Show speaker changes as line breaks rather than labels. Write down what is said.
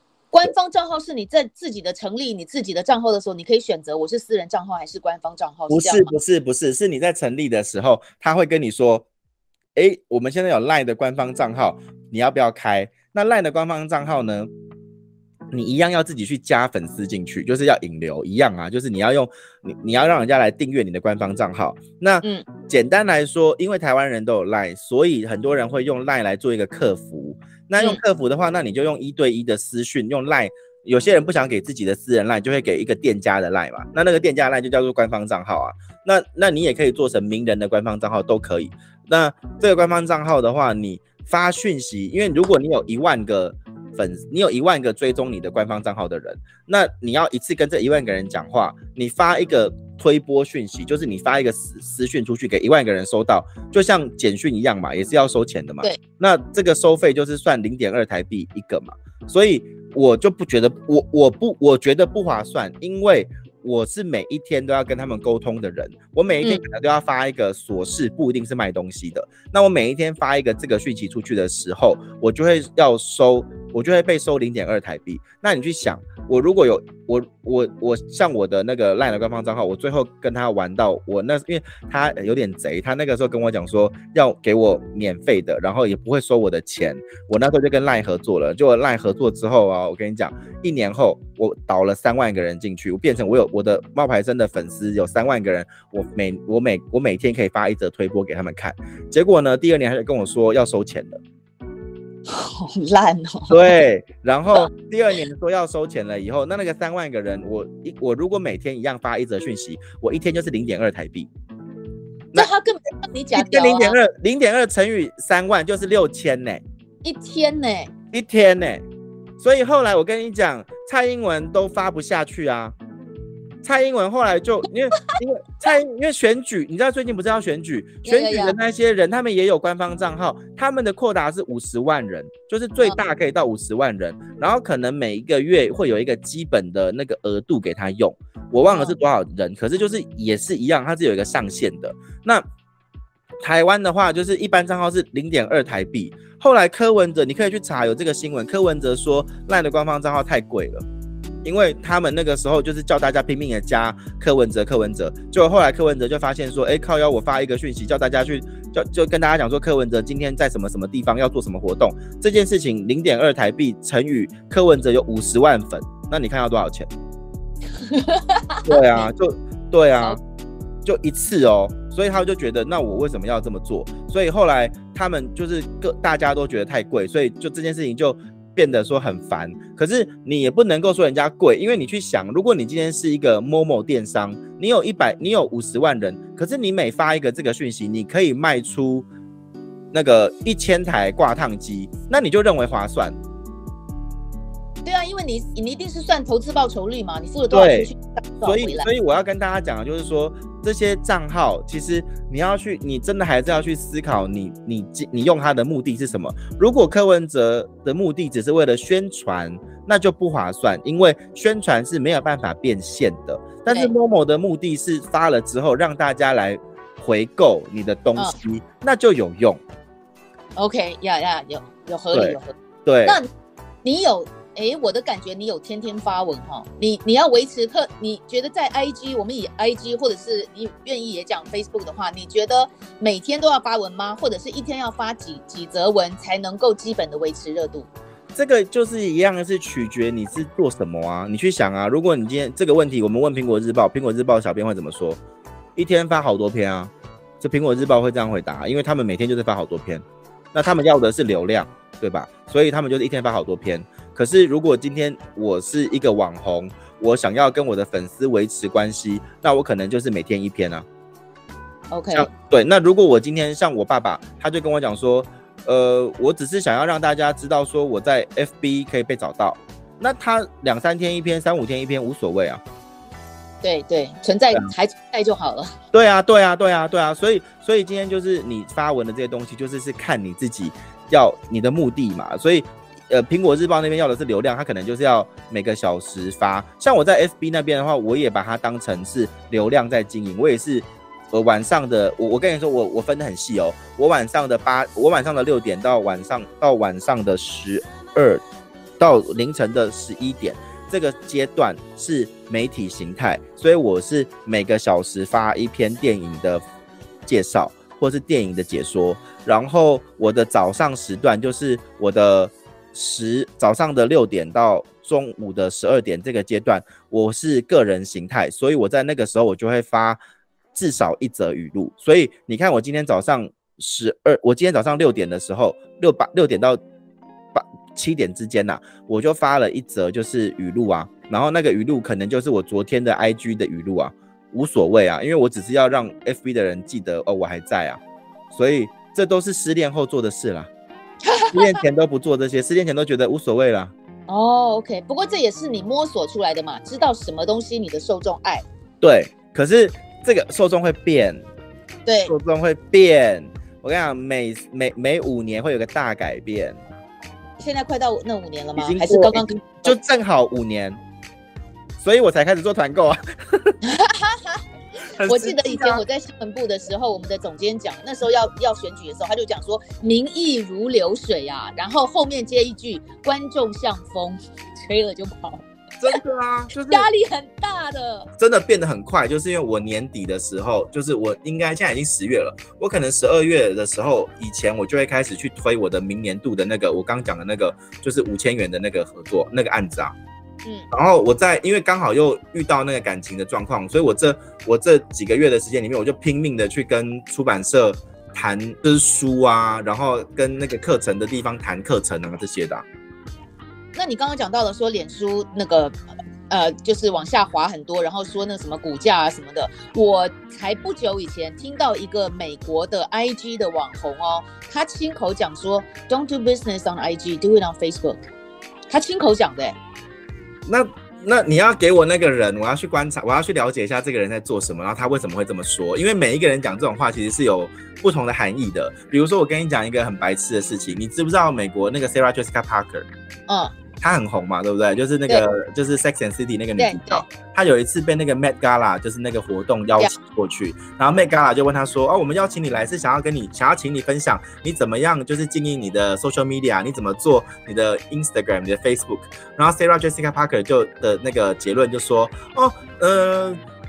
官方账号是你在自己的成立你自己的账号的时候，你可以选择我是私人账号还是官方账号。
不是不是不是，是你在成立的时候，他会跟你说，哎，我们现在有 LINE 的官方账号，你要不要开？那 LINE 的官方账号呢，你一样要自己去加粉丝进去，就是要引流一样啊，就是你要用你你要让人家来订阅你的官方账号。那嗯，简单来说，因为台湾人都有 LINE，所以很多人会用 LINE 来做一个客服。那用客服的话，那你就用一对一的私讯，用 Line。有些人不想给自己的私人 Line，就会给一个店家的 Line 嘛。那那个店家 Line 就叫做官方账号啊。那那你也可以做成名人的官方账号都可以。那这个官方账号的话，你发讯息，因为如果你有一万个粉，你有一万个追踪你的官方账号的人，那你要一次跟这一万个人讲话，你发一个。推播讯息就是你发一个私私讯出去给一万个人收到，就像简讯一样嘛，也是要收钱的嘛。对，那这个收费就是算零点二台币一个嘛，所以我就不觉得我我不我觉得不划算，因为我是每一天都要跟他们沟通的人，我每一天可能都要发一个琐事，不一定是卖东西的。那我每一天发一个这个讯息出去的时候，我就会要收。我就会被收零点二台币。那你去想，我如果有我我我像我的那个 LINE 的官方账号，我最后跟他玩到我那，因为他有点贼，他那个时候跟我讲说要给我免费的，然后也不会收我的钱。我那时候就跟 LINE 合作了，就 LINE 合作之后啊，我跟你讲，一年后我导了三万个人进去，我变成我有我的冒牌生的粉丝有三万个人，我每我每我每天可以发一则推播给他们看。结果呢，第二年他就跟我说要收钱了。
好烂哦。
对，然后第二年说要收钱了以后，那那个三万个人，我一我如果每天一样发一则讯息，我一天就是零点二台币。
那他根本跟你讲，一
天零点二，零点二乘以三万就是六千呢，
一天呢，
一天呢。所以后来我跟你讲，蔡英文都发不下去啊。蔡英文后来就因为因为蔡因为选举，你知道最近不是要选举，选举的那些人他们也有官方账号，他们的扩大是五十万人，就是最大可以到五十万人，然后可能每一个月会有一个基本的那个额度给他用，我忘了是多少人，可是就是也是一样，它是有一个上限的。那台湾的话，就是一般账号是零点二台币，后来柯文哲你可以去查有这个新闻，柯文哲说赖的官方账号太贵了。因为他们那个时候就是叫大家拼命的加柯文哲，柯文哲，就后来柯文哲就发现说，哎，靠腰，我发一个讯息叫大家去，就就跟大家讲说，柯文哲今天在什么什么地方要做什么活动，这件事情零点二台币乘以柯文哲有五十万粉，那你看要多少钱？对啊，就对啊，就一次哦，所以他就觉得，那我为什么要这么做？所以后来他们就是各大家都觉得太贵，所以就这件事情就。变得说很烦，可是你也不能够说人家贵，因为你去想，如果你今天是一个 Momo 电商，你有一百，你有五十万人，可是你每发一个这个讯息，你可以卖出那个一千台挂烫机，那你就认为划算。
对啊，因为你你一定是算投资报酬率嘛，你付了多少钱去，
所以所以我要跟大家讲的就是说。这些账号其实你要去，你真的还是要去思考你，你你你用它的目的是什么？如果柯文哲的目的只是为了宣传，那就不划算，因为宣传是没有办法变现的。但是 Momo 的目的是发了之后让大家来回购你的东西，哦、那就有用。
OK，呀呀，有有合理有合理。
对，
那你有？哎，我的感觉，你有天天发文哈，你你要维持特，你觉得在 IG，我们以 IG 或者是你愿意也讲 Facebook 的话，你觉得每天都要发文吗？或者是一天要发几几则文才能够基本的维持热度？
这个就是一样是取决你是做什么啊，你去想啊，如果你今天这个问题，我们问苹果日报，苹果日报小编会怎么说？一天发好多篇啊，这苹果日报会这样回答，因为他们每天就是发好多篇，那他们要的是流量，对吧？所以他们就是一天发好多篇。可是，如果今天我是一个网红，我想要跟我的粉丝维持关系，那我可能就是每天一篇啊。
OK，
对。那如果我今天像我爸爸，他就跟我讲说，呃，我只是想要让大家知道说我在 FB 可以被找到，那他两三天一篇，三五天一篇无所谓啊。
对对，存在还存在就好了。
对啊，对啊，对啊，对啊。所以，所以今天就是你发文的这些东西，就是是看你自己要你的目的嘛。所以。呃，苹果日报那边要的是流量，它可能就是要每个小时发。像我在 FB 那边的话，我也把它当成是流量在经营。我也是，呃，晚上的我我跟你说，我我分得很细哦。我晚上的八，我晚上的六点到晚上到晚上的十二，到凌晨的十一点，这个阶段是媒体形态，所以我是每个小时发一篇电影的介绍或是电影的解说。然后我的早上时段就是我的。十早上的六点到中午的十二点这个阶段，我是个人形态，所以我在那个时候我就会发至少一则语录。所以你看，我今天早上十二，我今天早上六点的时候，六八六点到八七点之间呐、我就发了一则就是语录啊。然后那个语录可能就是我昨天的 IG 的语录啊，无所谓啊，因为我只是要让 FB 的人记得哦，我还在啊。所以这都是失恋后做的事啦。失恋前都不做这些，失恋前都觉得无所谓了。
哦，OK，不过这也是你摸索出来的嘛，知道什么东西你的受众爱。
对，可是这个受众会变，
对，
受众会变。我跟你讲，每每每五年会有个大改变。
现在快到那五年了吗？还是刚刚
就正好五年，所以我才开始做团购啊。
我记得以前我在新闻部的时候，我们的总监讲，那时候要要选举的时候，他就讲说民意如流水啊，然后后面接一句观众像风，吹了就跑。
真的啊，就是
压力很大的，
真的变得很快，就是因为我年底的时候，就是我应该现在已经十月了，我可能十二月的时候，以前我就会开始去推我的明年度的那个，我刚讲的那个，就是五千元的那个合作那个案子啊。嗯，然后我在，因为刚好又遇到那个感情的状况，所以我这我这几个月的时间里面，我就拼命的去跟出版社谈就是书啊，然后跟那个课程的地方谈课程啊这些的、啊。
那你刚刚讲到了说脸书那个。呃，就是往下滑很多，然后说那什么股价啊什么的。我才不久以前听到一个美国的 IG 的网红哦，他亲口讲说，Don't do business on IG, do it on Facebook。他亲口讲的。
那那你要给我那个人，我要去观察，我要去了解一下这个人在做什么，然后他为什么会这么说？因为每一个人讲这种话其实是有不同的含义的。比如说，我跟你讲一个很白痴的事情，你知不知道美国那个 Sarah Jessica Parker？嗯。她很红嘛，对不对？就是那个，就是 Sex and City 那个女主角。她有一次被那个 Met Gala，就是那个活动邀请过去，然后 Met Gala 就问她说：“哦，我们邀请你来是想要跟你，想要请你分享你怎么样，就是经营你的 social media，你怎么做你的 Instagram，你的 Facebook。”然后 Sarah Jessica Parker 就的那个结论就说：“哦，呃。”